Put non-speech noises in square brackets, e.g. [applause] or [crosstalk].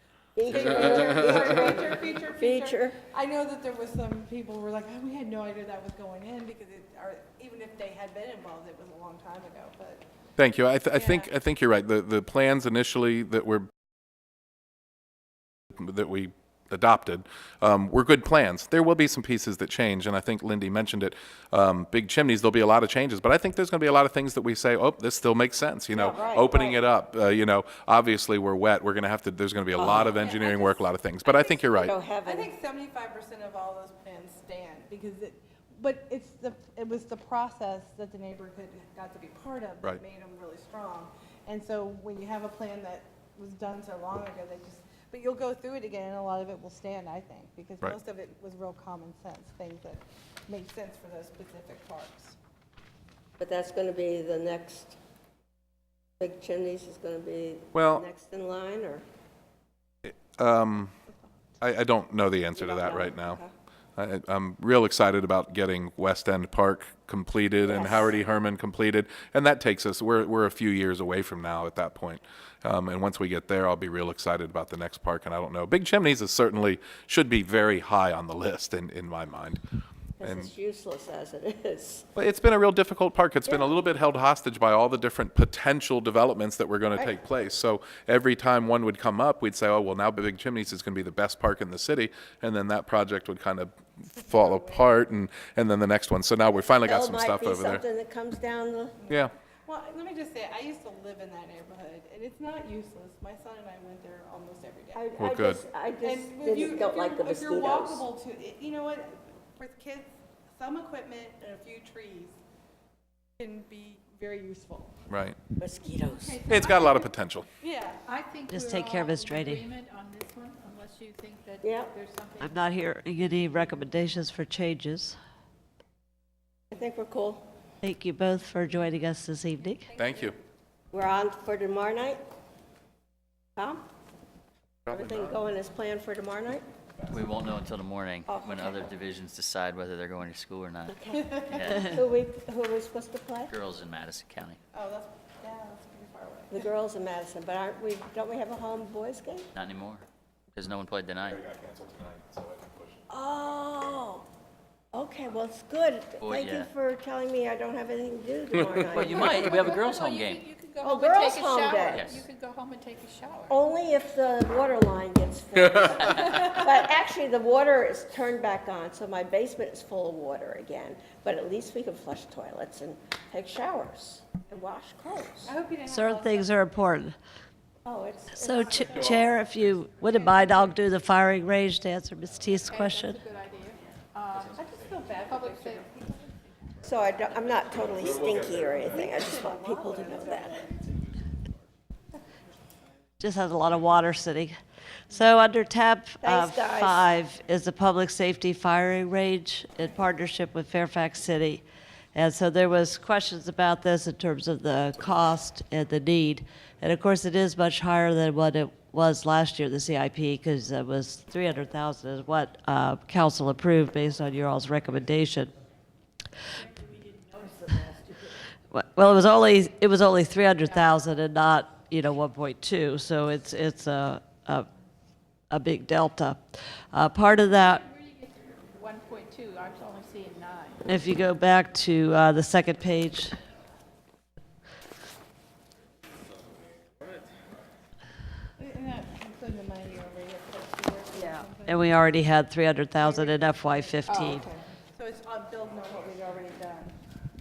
[laughs] Feature, feature, feature, Feature. I know that there was some people were like, oh, we had no idea that was going in because it, or even if they had been involved, it was a long time ago, but. Thank you. I, th- I think, Yeah. I think you're right. The, the plans initially that were, that we adopted, um, were good plans. There will be some pieces that change, and I think Lindy mentioned it. Um, big chimneys, there'll be a lot of changes, but I think there's gonna be a lot of things that we say, oh, this still makes sense, you know? Yeah, right, Opening right. it up, uh, you know, obviously, we're wet. We're gonna have to, there's gonna be a Uh-huh. lot of engineering work, a lot of things, but I think you're right. Go I heaven. think seventy-five percent of all those plans stand, because it, but it's the, it was the process that the neighborhood got to be part of that Right. made them really strong. And so when you have a plan that was done so long ago, they just, but you'll go through it again, and a lot of it will stand, I think, because Right. most of it was real common sense, things that made sense for those specific parks. But that's going to be the next, Big Chimneys is going to be Well- next in line, or? Um, I, I don't know the answer to don't that know? right now. Okay. I, I'm real excited about getting West End Park completed and Howard E. Herman completed, and that takes us, we're, we're a few years away from now at that point. Um, and once we get there, I'll be real excited about the next park, and I don't know. Big Chimneys is certainly, should be very high on the list in, in my mind. Because it's useless as it is. But it's been a real difficult park. It's been a little bit held hostage by all the different potential developments that were going to take place. So every time one would come up, we'd say, oh, well, now Big Chimneys is going to be the best park in the city. And then that project would kind of [laughs] fall apart and, and then the next one. So now we finally got Well, some stuff over there. Might be something that comes down the, Yeah. Well, let me just say, I used to live in that neighborhood, and it's not useless. My son and I went there almost every day. I, Well, I good. just, I just And if you, didn't, if don't like the you're, if you're mosquitoes. walkable to, it- you know what, with kids, some equipment and a few trees can be very useful. Right. Mosquitoes. It's got a lot of potential. Yeah. I think Just we're take care of all his in trading. agreement on this one, unless you think that Yeah. there's something. I'm not hearing any recommendations for changes. I think we're cool. Thank you both for joining us this evening. Thank you. We're on for tomorrow night? Tom? Everything going as planned for tomorrow [laughs] night? We won't know until the morning, Oh, when okay. other divisions decide whether they're going to school or not. Who we, who are we supposed to play? Girls in Madison County, Oh, that's, yeah, that's pretty far away. The girls in Madison, but aren't we, don't we have a home boys game? not anymore, because no one played tonight. Oh, okay, well, it's good. Boy, Thank you yeah. for telling me I don't have anything to [laughs] do tomorrow Well, night. you might, we have a girls' Well, home you game. could- You could go Oh, home and girls' take a home day. shower. You Yes. could go home and take a shower. Only if the water line gets [laughs] fixed. But actually, the water is turned back on, so my basement is full of water again. But at least we can flush toilets and take showers and wash clothes. I Oh. hope you didn't have. Certain things are important. Oh, it's, it's- So, Ch- Chair, if you wouldn't mind, I'll do the firing range to answer Ms. T's question. Good idea. Uh, I just feel bad. Public safety. so I don't, I'm not totally stinky or anything. I just want people to know that. Just has a lot of water sitting. So under tab uh, Thanks, guys. five is the public safety firing range in partnership with Fairfax City. And so there was questions about this in terms of the cost and the need. And of course, it is much higher than what it was last year, the CIP, because it was 300,000 is what uh, council approved based on your all's recommendation. Well, it was only, it was only 300,000 and not, you know, 1.2, so it's, it's a, a, a big delta. Uh, Part of that, Where do you get one point two? I was only seeing nine. if you go back to uh, the second page. Isn't that Including the money over here. close to work and something? And we already had 300,000 in FY15. So it's on building on what we've already done.